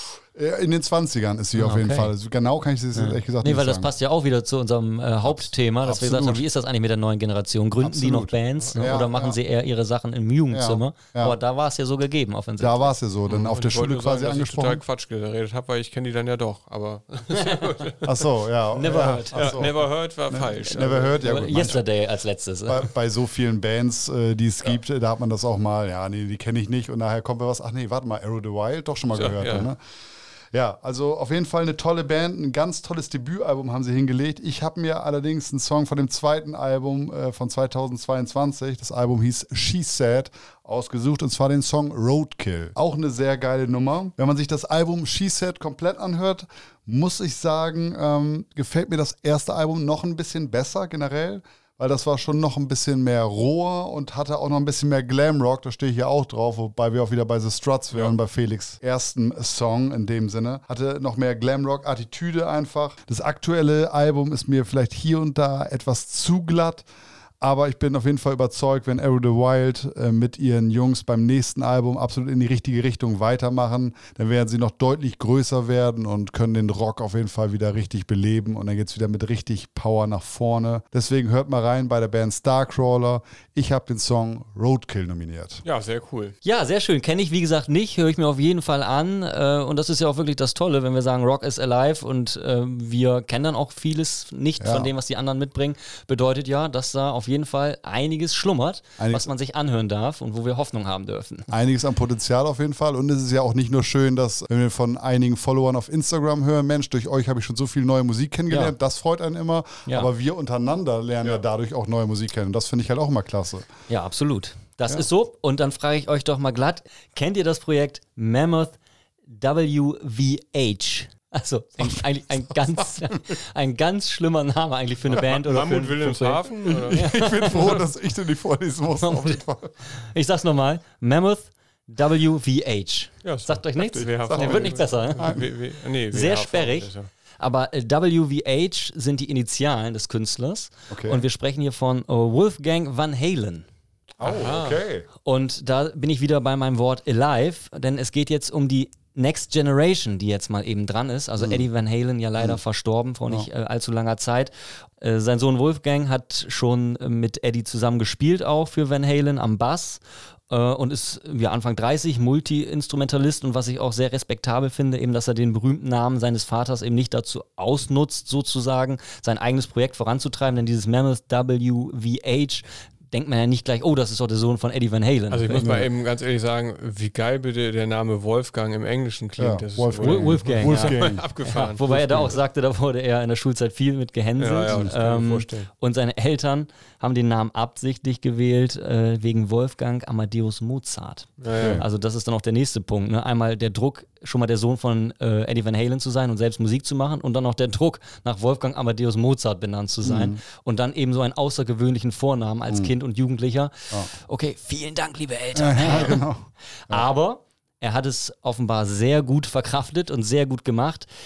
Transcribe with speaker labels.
Speaker 1: Äh, In den 20ern ist sie
Speaker 2: Ah,
Speaker 1: auf jeden
Speaker 2: okay.
Speaker 1: Fall. Also genau kann ich das jetzt ehrlich gesagt
Speaker 2: Nee,
Speaker 1: nicht
Speaker 2: weil das
Speaker 1: sagen.
Speaker 2: passt ja auch wieder zu unserem äh, Hauptthema, dass wir gesagt
Speaker 1: Absolut.
Speaker 2: haben, wie ist das eigentlich mit der neuen Generation? Gründen die noch
Speaker 1: Absolut.
Speaker 2: Bands ne?
Speaker 1: Ja,
Speaker 2: oder machen
Speaker 1: ja.
Speaker 2: sie eher ihre Sachen im Jugendzimmer?
Speaker 1: Ja, ja.
Speaker 2: Aber da war es ja so gegeben, offensichtlich.
Speaker 1: Da war es ja so, dann auf
Speaker 3: Und
Speaker 1: der
Speaker 3: ich
Speaker 1: Schule quasi
Speaker 3: sagen, dass Ich total
Speaker 1: angesprochen.
Speaker 3: Quatsch geredet habe, weil ich kenne die dann ja doch. Aber
Speaker 1: Ach so, ja.
Speaker 2: Never
Speaker 1: ja,
Speaker 2: heard.
Speaker 3: ja,
Speaker 1: so.
Speaker 3: Never Heard war falsch.
Speaker 1: Never
Speaker 3: Also,
Speaker 1: heard, ja gut. manchmal-
Speaker 2: Yesterday als letztes.
Speaker 1: Bei, bei so vielen Bands, äh, die es gibt, da hat man das auch mal, ja, nee, die kenne ich nicht und nachher kommt mir was, ach nee, warte mal, Arrow the Wild, doch schon mal
Speaker 3: Ja,
Speaker 1: gehört.
Speaker 3: ja.
Speaker 1: Ne? Ja, also auf jeden Fall eine tolle Band, ein ganz tolles Debütalbum haben sie hingelegt. Ich habe mir allerdings einen Song von dem zweiten Album äh, von 2022, das Album hieß She Said, ausgesucht und zwar den Song Roadkill. Auch eine sehr geile Nummer. Wenn man sich das Album She Said komplett anhört, muss ich sagen, ähm, gefällt mir das erste Album noch ein bisschen besser generell weil das war schon noch ein bisschen mehr roher und hatte auch noch ein bisschen mehr Glamrock, da stehe ich ja auch drauf, wobei wir auch wieder bei The Struts wären, bei Felix ersten Song in dem Sinne. Hatte noch mehr Glamrock-Attitüde einfach. Das aktuelle Album ist mir vielleicht hier und da etwas zu glatt. Aber ich bin auf jeden Fall überzeugt, wenn Arrow the Wild äh, mit ihren Jungs beim nächsten Album absolut in die richtige Richtung weitermachen, dann werden sie noch deutlich größer werden und können den Rock auf jeden Fall wieder richtig beleben. Und dann geht es wieder mit richtig Power nach vorne. Deswegen hört mal rein bei der Band Starcrawler. Ich habe den Song Roadkill nominiert.
Speaker 3: ja, sehr cool.
Speaker 2: Ja, sehr schön. Kenne ich, wie gesagt, nicht. Höre ich mir auf jeden Fall an. Äh, und das ist ja auch wirklich das Tolle, wenn wir sagen, Rock is alive und äh, wir kennen dann auch vieles nicht
Speaker 1: Ja.
Speaker 2: von dem, was die anderen mitbringen. Bedeutet ja, dass da auf jeden Fall einiges schlummert,
Speaker 1: Einiges-
Speaker 2: was man sich anhören darf und wo wir Hoffnung haben dürfen.
Speaker 1: Einiges an Potenzial auf jeden Fall. Und es ist ja auch nicht nur schön, dass wenn wir von einigen Followern auf Instagram hören, Mensch, durch euch habe ich schon so viel neue Musik kennengelernt.
Speaker 2: Ja.
Speaker 1: Das freut einen immer.
Speaker 2: Ja.
Speaker 1: Aber wir untereinander lernen ja. dadurch auch neue Musik kennen. Und das finde ich halt auch immer klasse.
Speaker 2: Ja, absolut. Das ist so. Und dann frage ich euch doch mal glatt, kennt ihr das Projekt Mammoth WVH? Also ein, eigentlich ein ganz, ein ganz schlimmer Name eigentlich für eine Band oder für,
Speaker 3: Mammut
Speaker 2: für.
Speaker 3: Wilhelmshaven? Oder?
Speaker 1: Ich bin froh, dass ich den nicht vorlesen muss. Auf jeden Fall.
Speaker 2: Ich sag's nochmal, Mammoth WVH.
Speaker 3: Ja,
Speaker 2: Sagt euch nichts? Der wird nicht besser. Ne?
Speaker 3: Nee,
Speaker 2: Sehr sperrig. Aber äh, WVH sind die Initialen des Künstlers.
Speaker 1: Okay.
Speaker 2: Und wir sprechen hier von äh, Wolfgang Van Halen.
Speaker 1: Oh, okay.
Speaker 2: Und da bin ich wieder bei meinem Wort alive, denn es geht jetzt um die Next Generation, die jetzt mal eben dran ist. Also Eddie Van Halen ja leider verstorben vor nicht äh, allzu langer Zeit. Äh, sein Sohn Wolfgang hat schon äh, mit Eddie zusammen gespielt, auch für Van Halen am Bass. äh, Und ist ja Anfang 30, Multi-Instrumentalist und was ich auch sehr respektabel finde, eben, dass er den berühmten Namen seines Vaters eben nicht dazu ausnutzt, sozusagen sein eigenes Projekt voranzutreiben, denn dieses Mammoth WVH denkt man ja nicht gleich, oh, das ist doch der Sohn von Eddie Van Halen.
Speaker 3: Also ich muss mal eben ganz ehrlich sagen, wie geil bitte der Name Wolfgang im Englischen klingt.
Speaker 1: Ja,
Speaker 3: das ist
Speaker 1: Wolfgang.
Speaker 3: wohl
Speaker 2: Wolfgang,
Speaker 1: Wolfgang.
Speaker 3: abgefahren.
Speaker 2: Wobei er da auch sagte, da wurde er in der Schulzeit viel mit gehänselt.
Speaker 3: Ja, ja, das kann ich mir vorstellen.
Speaker 2: Und seine Eltern haben den Namen absichtlich gewählt äh, wegen Wolfgang Amadeus Mozart.
Speaker 3: Ja, ja.
Speaker 2: Also das ist dann auch der nächste Punkt. Ne? Einmal der Druck, schon mal der Sohn von äh, Eddie Van Halen zu sein und selbst Musik zu machen und dann noch der Druck, nach Wolfgang Amadeus Mozart benannt zu sein und dann eben so einen außergewöhnlichen Vornamen als Kind und Jugendlicher. Okay, vielen Dank, liebe Eltern.
Speaker 1: Ja, genau.
Speaker 2: Aber er hat es offenbar sehr gut verkraftet und sehr gut gemacht.